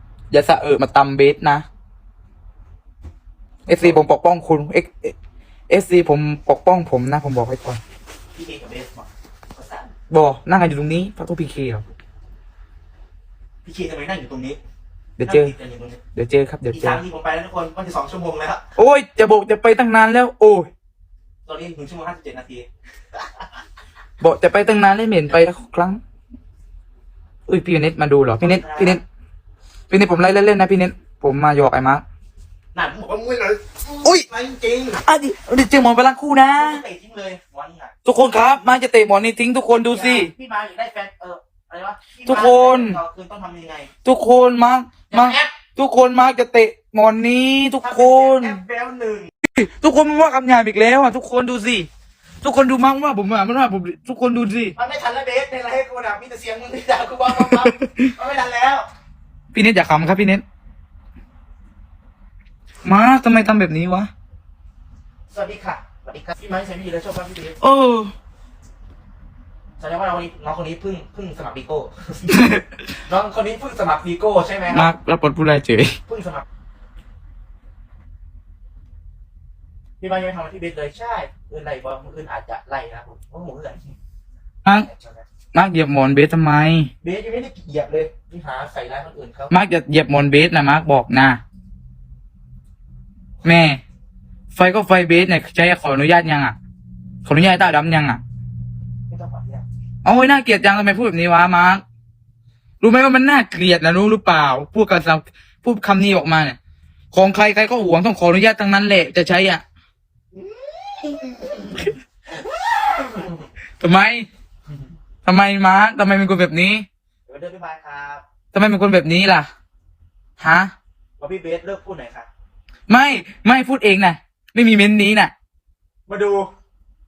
อย่าสะเออมาตำเบสนะเอซีผมปกป้องคุณเอเอซีผมปกป้องผมนะ ผมบอกไว้ก่อนพี่เอกับเบสบอกประสานบอกนั่งกันอยู่ตรงนี้ฟักตัวพีเคเหรอพี่เคทำไมนั่งอยู่ตรงนี้เดี๋ยวเจอนั่งติกันอยู่ตรงนี้เดี๋ยวเจอครับ เดี๋ยวอีกเจคอรั้งที่ผมไปแล้วทุกคนมันจะสองชั่วโมงแล้วโอ้ย จะบอกจะไปตั้งนานแล้ว โอ้ยตอนนี้หนึ่งชั่วโมงห้าสิบเจ็ดนาทีบอกจะไปตั้งนานแล้วไม่เห็นไปแล้วครั้ง อุ้ยพี่เน็ตมาดูเหรอพี่เน็ตพี่เน็ตพี่เน็ตผมไล่เล่นๆนะพี่เน็ตผมมาหยอกไอ้มาร์คหนักบอกว่ามึงเลยอุ๊ยไม่จริงอะดิเดี๋ยวเจอหมอนพลังคู่นะ เตะทิ้งเลยวันนี้อะทุกคนครับมาจะเตะหมอนนี่ทิ้งทุกคนดูสิ พี่มาอยากได้แฟนเอออะไรวะพี่มาทุกคน เราคืนต้องทำยังไงทุกคนมาร์คมาร์คแอปทุกคนมาร์คจะเตะหมอนนี้ทุกคน แอปแบลหนึ่งทุกคนมันว่าคำหยาบอีกแล้วอะทุกคนดูสิ ทุกคนดูมาร์คว่าผมอะมันว่าผมทุกคนดูสิมันไม่ทันแล้วเบ สในไรให้กูนะมีแต่เสียงมึงที่ด่ากูบ้างบ้างบ้างมันไม่ทันแล้ว พี่เน็ตอย่าขำครับพี่เน็ตมาร์คทำไมทำแบบนี้วะ สวัสดีค่ะ สวัสดีครับพี่ไม้ใช้พี่แล้วชอบป่ะพี่เบสเออแสดงว่าเราน้องคนนี้เพิ่งเพิ่งสมัครบีโก้ น้องคนนี้เพิ่งสมัครบีโก้ใช่ไหมคมารับร์ครับบทผู้รายเฉยเพิ่งสมัคร พี่ไม้ยังไม่ทำอะไรพี่เบสเลยใช่อื่นไล่บ่อื่นอาจจะไล่นะผมว่าหมูอื่นมาร์ค มาร์คเหยียบหมอนเบสทำไม เบสยังไม่ได้เหยียบเลยพี่หาใส่ร้ายคนอื่นเขามาร์คจะเหยียบหมอนเบสนะมาร์คบอกนะ แม่ ไฟก็ไฟเบสเนี่ยใช้ขออนุญาตยังอะ ขออนุญาตตาดำยังอะไม่ต้องขออนุญาตเอาไว้น่าเกลียดจังทำไมพูดแบบนี้วะมาร์ครู้ไหมว่ามันน่าเกลียดนะรู้หรือเปล่า พูดกับเราพูดคำนี้ออกมาเนี่ย ของใครใครก็หวงต้องขออนุญาตทั้งนั้นแหละจะใช้อะทำไม ทำไมมาร์คทำไมเป็นคนแบบนี้เดี๋ยวเดินไปบายครับทำไมเป็นคนแบบนี้ล่ะ ฮะ บอกพี่เบสเลิกพูดหน่อยครับไม่ไม่พูดเองนะไม่มีเม้นต์นี้น่ะมาดู